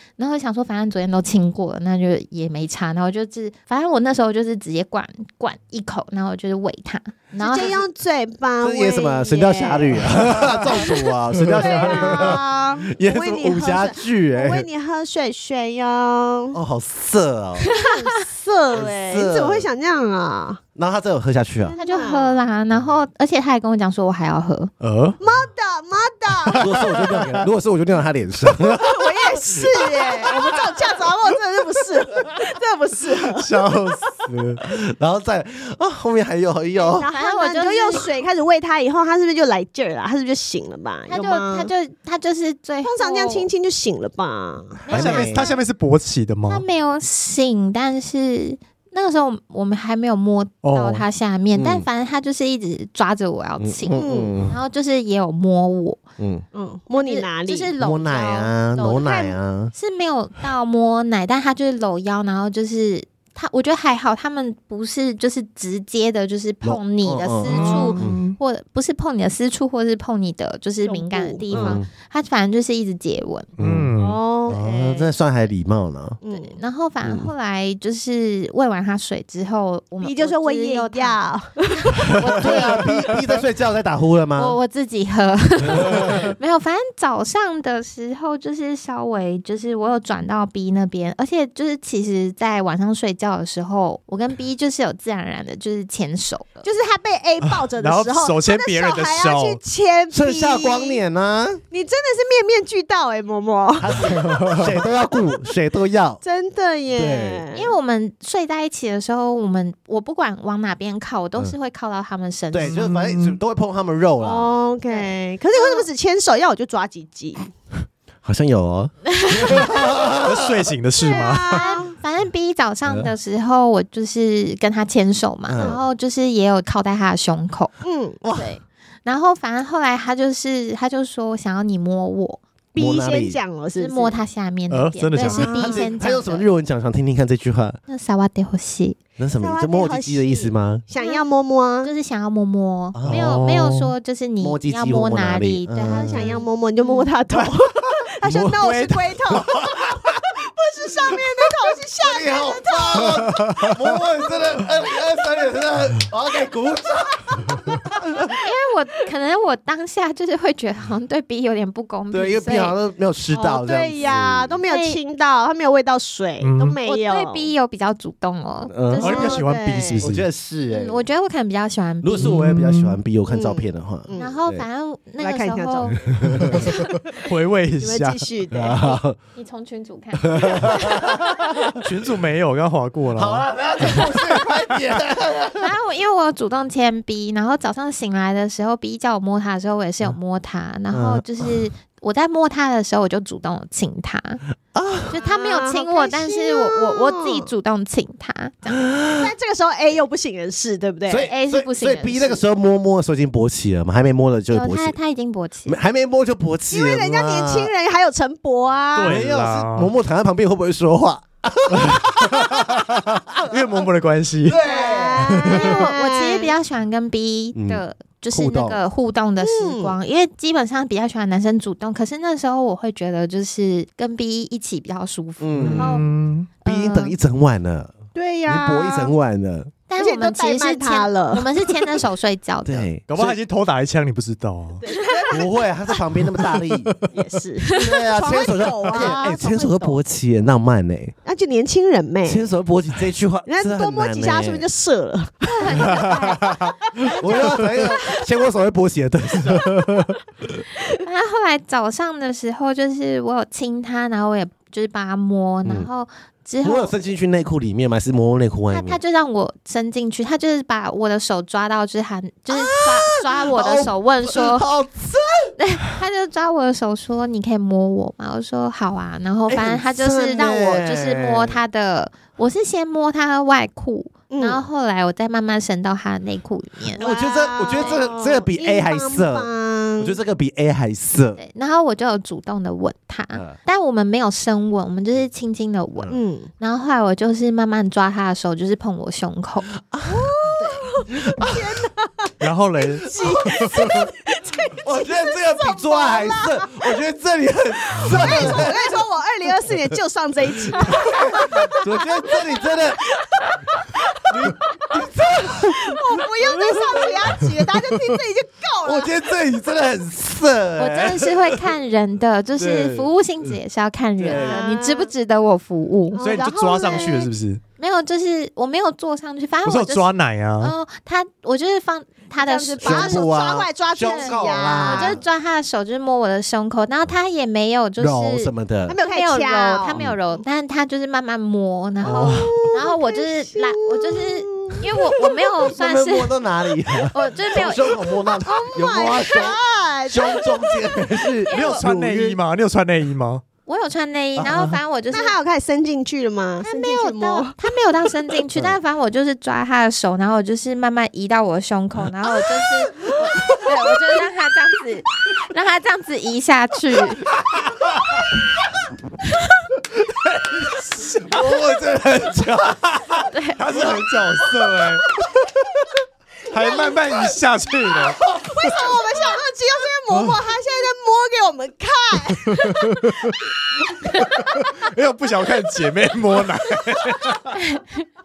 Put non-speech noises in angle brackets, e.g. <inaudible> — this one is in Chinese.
然后我想说，反正昨天都清过了，那就也没差。然后就是，反正我那时候就是直接灌灌一口，然后我就是喂他，然后直接用嘴巴这喂演耶，什么《神雕侠侣》 <laughs> 啊，中暑啊，《 <laughs> 神雕对侠侣》 <laughs> 啊，演我喂什么你武喝侠水剧我喂哎。你喝水水哟，哦，好色 <laughs> 哦！很 <laughs> 色哎，很色你怎么会想这样啊？然后他真有喝下去啊？他就喝啦。然后而且他还跟我讲说，我还要喝。呃，的妈的， <laughs> 如果是我就尿给他，如果是我就尿到他脸上。我也是耶，我们这种价值观真的是不适合，真的不适合。笑死！然后再啊，后面还有还有，然反正后我呢，你就就是用水开始喂它，以后它是不是就来劲儿了？它是不是就哦醒了吧？他有就吗他就他就是最哎通常这样后亲，亲就醒了吧？还下面没它下面是勃起的他吗？没有醒，但是那个时候我们还没有摸到哦他下面，嗯但反正他就是一直抓着我要亲。嗯然后就是也有摸我，嗯嗯，摸你就是哪里？就是嗯，摸搂奶啊，腰揉搂奶他啊，是没有到摸奶，但他就是搂腰，然后就是他，我觉得还好，他们不是就是直接的，就是碰你的嗯嗯私嗯处，嗯，或不是碰你的私处，或是碰你的就是敏感的地方，嗯他反正就是一直接吻。嗯，嗯，哦哦，这算还礼貌呢。嗯对，然后反正后来就是喂完他水之后，我们你就说我我也有他，要，我自对 <laughs> 啊己，B B 在睡觉在打呼了我吗？我自己喝， <laughs> 没有，反正早上的时候就是稍微就是我有转到 B 那边，而且就是其实，在晚上睡觉的时候，我跟 B 就是有自然而然的就是牵手了，就是他被 <laughs> A 抱着的然后时候，手牵他别人的还要手去牵，盛夏光，年啊呢，你真的是面面俱到哎，嬷嬷，谁都要顾，谁都要。真的耶对。因为我们睡在一起的时候，我们我不管往哪边靠，我都是会靠到他们身上。嗯对，就是反正都会碰他们肉哦啦， OK，可是你为什么只牵手？要我就抓几 <laughs> 鸡？好像有哦。嗯睡醒的事吗？啊，反正 B 早上的时候，我就是跟他牵手嘛，嗯然后就是也有靠在他的胸口， <laughs> 嗯，对。然后反正后来他就是他就说想要你摸我，摸 B 哪里先讲了，是是不是摸他下面那呃哦边，真的对，假是的 B 先他讲用什么的。日文讲？想听听看这句话，那萨瓦德呼吸那什么？你就摸我鸡鸡的意思吗？想要摸摸啊，就是想要摸摸，哦没有没有说就是你摸鸡你鸡要摸或摸哪里，里对，嗯他想想要要摸摸，你就摸摸他的头。 <laughs> 他说嗯摸：“那我是龟 <laughs> 头，不是上面那头，是下你好棒哦！嬷嬷，你真的二零二三年真的很，我要给鼓掌。因为我可能我当下就是会觉得好像对 B 有点不公平，对，因为所以平常都没有吃哦到，这样子嗯对呀，都没有所以亲到，他没有喂到水，嗯都没我有。对 B 有比较主动哦，嗯就哦，是你比较喜欢 B 是不我觉是？得是哎嗯，我觉得我可能比较喜欢如 B，果是我，我也比较喜欢 B。我看照片的话，嗯然 <laughs> 后对反正那来个看一下时照候回味一你们下继，续的，好你从群主看，群主没有，我刚划过了。了，不要讲故事，快点。 <laughs> 然啊后我因为我有主动牵 B，然后早上醒来的时候，B 叫我摸他的时候，我也是嗯有摸他。然后就是我在摸他的时候，我就主动有亲他，啊就他没有亲我，啊好开心哦但是我我我自己主动亲他，这 <laughs> 样但这个时候 A 又不省人事，哎对不对？所以 A 所是以不行所的以 B 那个时候摸摸的时候已经勃起了嘛，还没摸的就是有勃他起，他已经勃起没，还没摸就勃起因了嘛。为人家年轻人还有陈勃啊，对没有是啦嬷嬷躺在旁边会不会说话？因为嬷嬷的关系，因哎为我我其实比较喜欢跟 B 嗯的。就是互那动个互动的嗯时光，因为基本上比较喜欢男生主动，可是那时候我会觉得就是跟 B 一起比较舒服。嗯然后嗯， ，B 已经等一整晚了，对啊已经呀，勃一整晚了，但而是且我们都其怠实是慢他牵了我们是牵着手睡觉的。对，啊啊搞不好他已经偷打一枪，你不知道啊。不会，他在旁边那么大力，也是，对啊，床牵会手就抖啊而且哎，床牵手会就抖勃起，很浪漫呢。那就年轻人妹，牵手勃起这句话，人家真的多很摸难几下欸是不是就射了？我要找一个牵过手会勃起的对象。 <laughs> 那后来早上的时候，就是我有亲他，然后我也就是帮他摸，然后之嗯我有后伸进去内裤里面吗？还是摸内裤外他他面？就让我伸进去，他就是把我的手抓到，就是喊，就是啊抓抓我的哦手，问 <laughs> 说，好，他就抓我的手说，你可以摸我吗？我说好啊，然后哎反正很他就是正让我欸就是摸他的，我是先摸他的外裤，嗯然后后来我再慢慢伸到他的内裤里面。哎我觉得这，我觉得这个这个比 A 还色，我我觉得这个比 A 还色。对，然后我就有主动的吻他，嗯但我们没有深吻，我们就是轻轻的吻。 <laughs> 嗯，然后后来我就是慢慢抓他的手，就是碰我胸口。然后嘞，我觉得这个比做爱还色，我觉得这里很色。我跟你说，我二零二四年就上这一 <laughs> 集，我觉得这里真的，我不用再上其他集了，大家就听这里就够我了。觉得这里真的很色。哎我真的是会看人的，就是对服务性质也是要看人的，啊对你值不值得我服务。哦所以你就抓上去了，是不是？没有，就是我没有坐上去，反我正是我有就是抓奶啊，哦，他我就是放他的是手，把他手胸部啊抓过来抓去胸口呀，啦我就是抓他的手，就是摸我的胸口，然后他也没有就是揉什么他的，没有开他没有揉，掐哦，他没有揉，但是他就是慢慢摸，然后、然后我哦就是拉，我就是嗯因为我我没有算那是边摸到哪里啊？我就 <laughs> 是没有从胸口摸到，有摸到胸哎胸中间还是你有穿内衣吗？你有穿内衣吗？我有穿内衣，然后反正我就是那他有开始伸进去了吗？他伸没进去有到摸，，他没有到伸进去，但反正我就是抓他的手，然后我就是慢慢移到我的胸口，然后我就是，我对我就让他这样子，让他这样子移下去，我真的很巧，他是很角色哎、还慢慢移下去 <laughs> 的，为什么我们想那肌肉是因为嬷嗯嬷，她现在在摸给我们 <laughs> 看，因为我不想看姐妹摸奶，